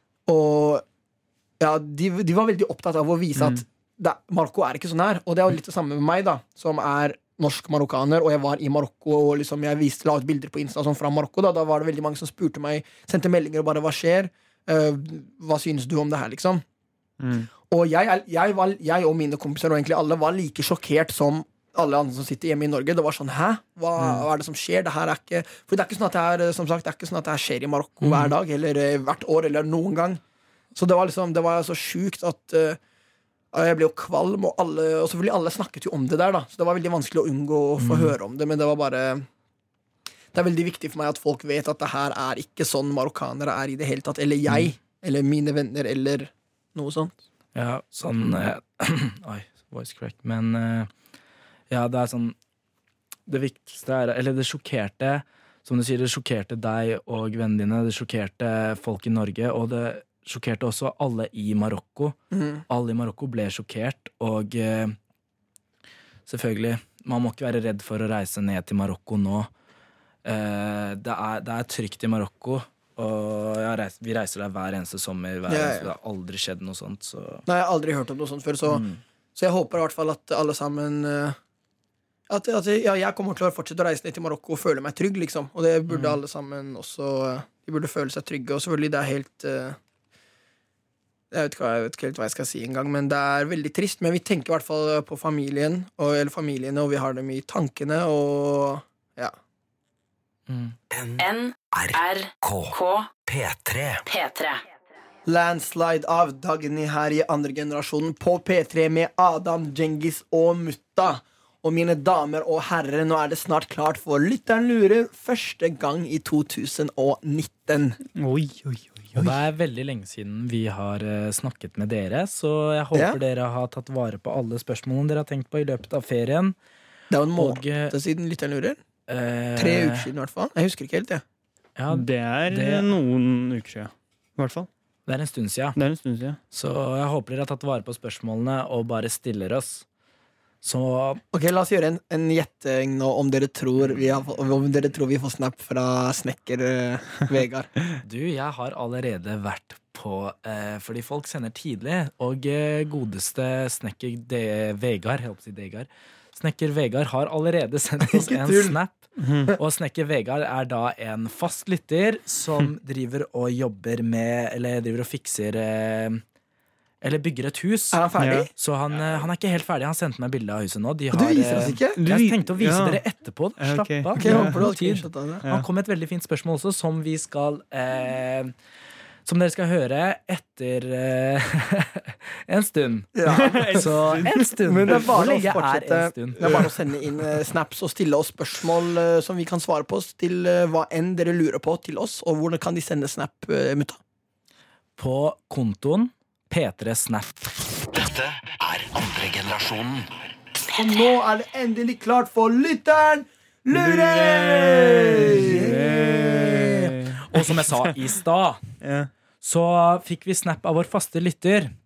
og ja, de, de var veldig opptatt av å vise at det, Marokko er ikke sånn her. Og det er jo litt det samme med meg, da, som er norsk-marokkaner, og jeg var i Marokko og liksom jeg viste, la ut bilder på Insta sånn fra Marokko. Da, da var det veldig mange som spurte meg, sendte meldinger og bare 'hva skjer'? Eh, hva synes du om det her, liksom? Mm. Og jeg, er- jeg, var, jeg og mine kompiser og egentlig alle var like sjokkert som alle andre som sitter hjemme i Norge. Det var sånn, hæ? Hva, hva er det som skjer? Det her er ikke For det er ikke sånn at det her, som sagt, det er ikke sånn at det her skjer i Marokko hver dag eller eh, hvert år eller noen gang. Så det var liksom, det var så sjukt at eh, jeg ble jo kvalm, og, alle, og selvfølgelig alle snakket jo om det der, da. Så det var veldig vanskelig å unngå å få høre om det, men det var bare Det er veldig viktig for meg at folk vet at det her er ikke sånn marokkanere er i det hele tatt. Eller jeg, eller mine venner, eller noe sånt. Ja, sånn eh, Oi, voice crack. Men eh, ja, det er sånn Det viktigste er Eller det sjokkerte, som du sier, det sjokkerte deg og vennene dine. Det sjokkerte folk i Norge, og det sjokkerte også alle i Marokko. Mhm. Alle i Marokko ble sjokkert, og eh, selvfølgelig Man må ikke være redd for å reise ned til Marokko nå. Eh, det, er, det er trygt i Marokko. Og jeg har reist, vi reiser der hver eneste sommer. Hver Ja, ja. eneste, det har aldri skjedd noe sånt. Så. Nei, jeg har aldri hørt om noe sånt før, så, så jeg håper i hvert fall at alle sammen eh, At, at ja, jeg kommer til å fortsette å reise ned til Marokko og føle meg trygg, liksom. Og det burde alle sammen også eh, De burde føle seg trygge, og selvfølgelig, det er helt eh, jeg vet, ikke, hva- jeg vet ikke helt hva jeg skal si engang, men det er veldig trist. Men vi tenker i hvert fall på familien, og, eller familiene, og vi har dem i tankene, og ja. Mm. NRK P3. P3. Landslide av Dagny her i andre generasjonen på P3 med Adam, Djengis og Mutta. Og mine damer og herrer, nå er det snart klart for Lytteren lurer første gang i 2019. Oi, oi, oi, Og oi. det er veldig lenge siden vi har eh, snakket med dere, så jeg håper Ja. dere har tatt vare på alle spørsmålene dere har tenkt på i løpet av ferien. Det er jo en Og, eh, måned siden Lytteren lurer. eh, Tre uker siden, i hvert fall. Jeg husker ikke helt, jeg. Ja, Det er Det- noen uker siden. I hvert fall. det er en stund siden. Det er en stund siden. Så jeg håper dere har tatt vare på spørsmålene og bare stiller oss. Så Ok, La oss gjøre en, en gjetting nå om dere, tror vi har, fått- om dere tror vi får snap fra snekker eh, Vegard. du, jeg har allerede vært på eh, Fordi folk sender tidlig, og eh, godeste snekker de, Vegard, jeg holdt på å si Degar, snekker Vegard har allerede sendt oss Ikke en tull. snap. Og snekker Vegard er da en fast lytter som driver og jobber med Eller driver og fikser eh, Eller bygger et hus. Er han ferdig? Ja. Så han, eh, han er ikke helt ferdig. Han sendte meg bilde av huset nå. De Du har, viser eh, oss ikke? Du Jeg vi- tenkte å vise ja. dere etterpå. Da. Ja, Slapp ok. av. Ok, Vi jeg har håper du har god tid. screenshot av det. Han kom med et veldig fint spørsmål også, som vi skal eh, Som dere skal høre etter eh, en stund. Ja, Så en stund. Men det er Hvor bare å lenge er fortsette en stund? Det er bare å sende inn eh, snaps og stille oss spørsmål eh, som vi kan svare på, til eh, hva enn dere lurer på til oss. Og hvordan kan de sende snap, eh, mutta? På kontoen P3 Snap. Dette er andre generasjonen. Og nå er det endelig klart for lytteren lurer! Lurer! Og som jeg sa i stad, Ja. så fikk vi snap av vår faste lytter.